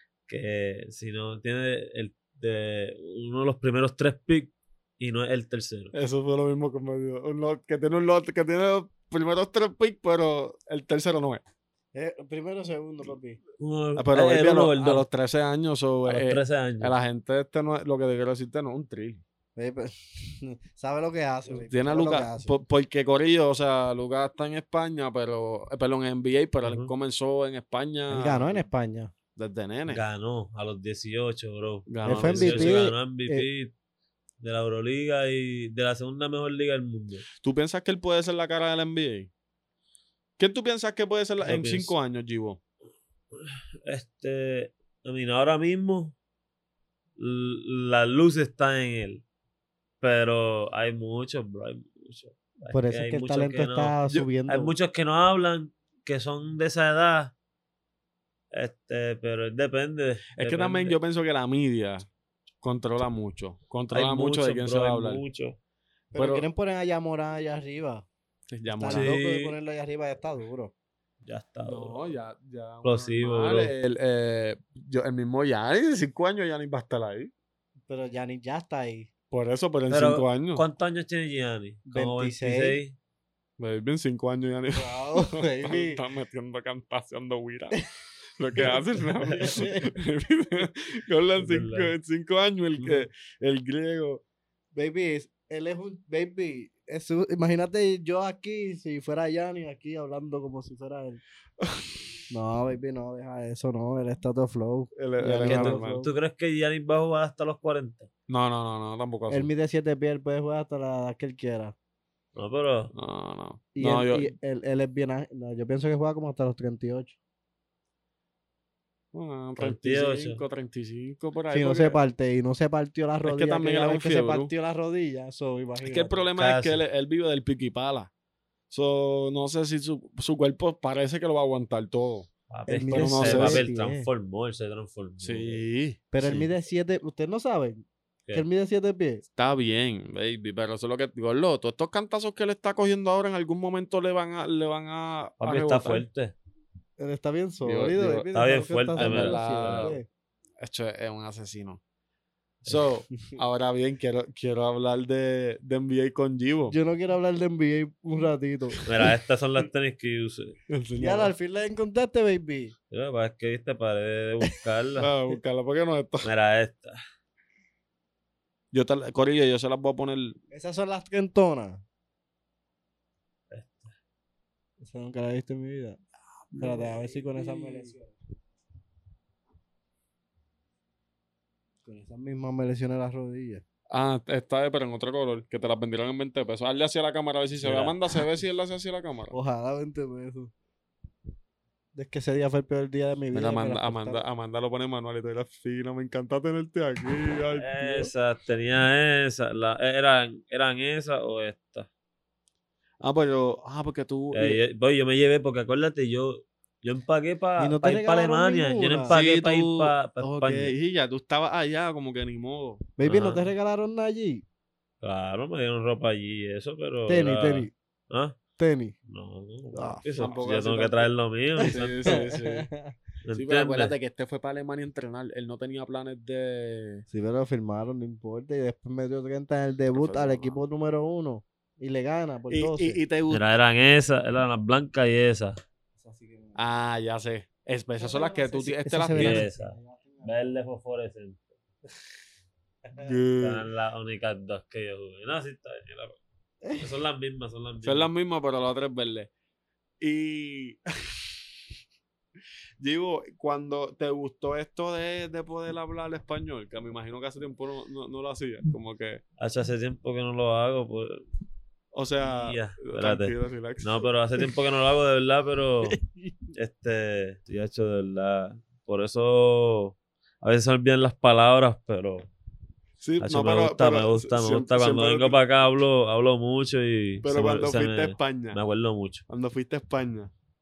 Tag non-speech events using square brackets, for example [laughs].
que si no tiene el de uno de los primeros tres picks y no es el tercero Eso fue lo mismo que me dijo. Un lot- que tiene un lot, que tiene los primeros tres picks, pero el tercero no es. Eh, primero, segundo, papi. Uno- Ah, Pero eh, baby, el a, uno los- o el a dos. los 13 años, o, A los eh, 13 años. a la gente este no es- lo que te quiero decirte no es un thrill. [laughs] Sabe lo que hace, baby. Tiene a pues, sabe lo que Lucas, hace. por- porque Corillo, o sea, Lucas está en España, pero, eh, perdón, en NBA, pero él Ujú. comenzó en España. Él ganó en España. Desde nene. Ganó a los 18, bro. Ganó Él fue a los 18. MVP. ganó MVP eh, de la Euroliga y de la segunda mejor liga del mundo. ¿Tú piensas que él puede ser la cara del NBA? ¿Quién tú piensas que puede ser la- Yo en pienso- cinco años, Givo? Este, I mean, ahora mismo l- la luz está en él. Pero hay muchos, bro, hay muchos. Es Por eso es hay que el muchos talento no- está Yo- subiendo. Hay muchos que no hablan, que son de esa edad. Este, pero él depende. Es que también yo pienso que la media controla mucho. Controla mucho de quién se va a hablar. Mucho. Pero, pero- quieren poner a Yamorán allá arriba. Ya Está Morán. Sí. loco de ponerlo allá arriba, ya está duro. Ya está. No, bro. ya, ya. Explosivo, normal, bro. El, eh, yo, el mismo Yanis, en cinco años Yanis va a estar ahí. Pero Yanis ya está ahí. Por eso, pero en Pero, cinco años. ¿Cuántos años tiene Gianni? Como 26. 26. Baby, en cinco años [laughs] Yanis. Wow, [laughs] baby. Está metiendo cantaseando [laughs] Wira. Lo que hace [laughs] es una mierda. Con los Es cinco, verdad. en cinco años el, que- el griego. Baby, es- él es un baby. es un- imagínate yo aquí, si fuera Yanni, aquí hablando como si fuera él. No, baby, no, deja eso, no. Él está todo flow. El, Ya, el- ya el ¿Qué no, tú, normal. no. tú crees que Gianni va a jugar hasta los 40? No, no, no, no, tampoco así. Él mide siete pies, él puede jugar hasta la edad que él quiera. No, pero. No, no. Y, no, él, yo, y él- él es bien. ágil. No, yo pienso que juega como hasta los 38. Ah, 38. 35, 35, por ahí. Si no porque- se parte y no se partió la que rodilla. también él ya es ves un que se fiebre. partió la rodilla, so, Es que el imagínate. problema Casi. es que él, él vive del pico y pala. So, no sé si su, su cuerpo parece que lo va a aguantar todo. Papi, Él es que mide ese seis papi, pies. él transformó, él se transformó. Sí. Pero él sí. mide siete. Ustedes no saben ¿Qué? que él mide siete pies. Está bien, baby, pero eso es lo que digo. Lo, todos estos cantazos que él está cogiendo ahora en algún momento le van a. Le van a, a Papi está rebotar. fuerte. Él está bien sólido. digo, baby, está bien lo que está fuerte, haciendo ¿verdad? los siete Claro. pies. Esto es es un asesino. So, [laughs] ahora bien, quiero, quiero hablar de, de NBA con Givo. Yo no quiero hablar de NBA [laughs] un ratito. Mira, estas son las tenis que yo usé. Ya al fin la encontraste, baby. Yo, lo que pasa es que viste, paré de buscarla. Ah, búscala, porque no está. Mira esta. Yo te la- Corillo, yo se las voy a poner. Esas son las trentonas. Este. Esa nunca la he visto en mi vida. Espérate, a ver si con esa me lesiono. Con esas mismas me lesioné las rodillas. Ah, está de, pero en otro color, que te las vendieron en 20 pesos. Hazle hacia la cámara a ver si se ve. Mira. Amanda, se ve si él la hace hacia la [laughs] cámara. Ojalá 20 pesos. Es que ese día fue el peor día de mi vida. Mira, y me Amanda, las Amanda, cortaron. Amanda lo pone manual y te la fina. Me encanta tenerte [laughs] aquí. Ay, Dios. Esas, tenía esas. la- eran, eran esas o estas. Ah, pero, ah, porque tú. y- Eh, yo, voy, yo me llevé porque acuérdate, yo, yo empaqué para ¿Y no te ir para regalaron Alemania. Yo ninguna? no empaqué Sí, para ir tú- para ok, España. y ya, tú estabas allá como que ni modo. Baby, ¿no Ajá. te regalaron nada allí? Claro, me dieron ropa allí y eso, pero. Tenis, era- tenis, ¿Ah? tenis. No, no. Ah, eso, tampoco yo así tengo que tanto. traer lo mío. [laughs] [laughs] Sí, ¿me sí, sí. Sí, pero entiendes? acuérdate que este fue para Alemania a entrenar. Él no tenía planes de. Sí, pero firmaron, no importa. Y después metió 30 en el debut Perfecto, al no. equipo número uno. Y le gana por Y, 12. y- y te gustó. Mira, eran esas, eran las blancas y esas. Ah, ya sé. Es- esas son las que tú. ti- Esa Este las se ve la- tienes. Esa. Verde fosforescente. Eran las únicas dos que yo jugué. No, sí, está bien. era- Son las mismas, son las mismas. Son las mismas, pero la otra es verde. Y. [laughs] Digo, cuando te gustó esto de, de poder hablar español, que me imagino que hace tiempo no, no- no lo hacías, como que. Hacho, hace tiempo que no lo hago. Pues. O sea. Ya, espérate. tranquilo, relax. No, pero hace tiempo que no lo hago, de verdad, [laughs] pero. Este. Estoy hecho de verdad. Por eso. A veces se me olvidan las palabras, pero. Sí, hacho, no, me, pero- gusta, me pero gusta, me gusta, siem- Cuando siempre- vengo para acá hablo, hablo mucho y. Pero se me- cuando se fuiste a me- España. me acuerdo mucho. Cuando fuiste a España.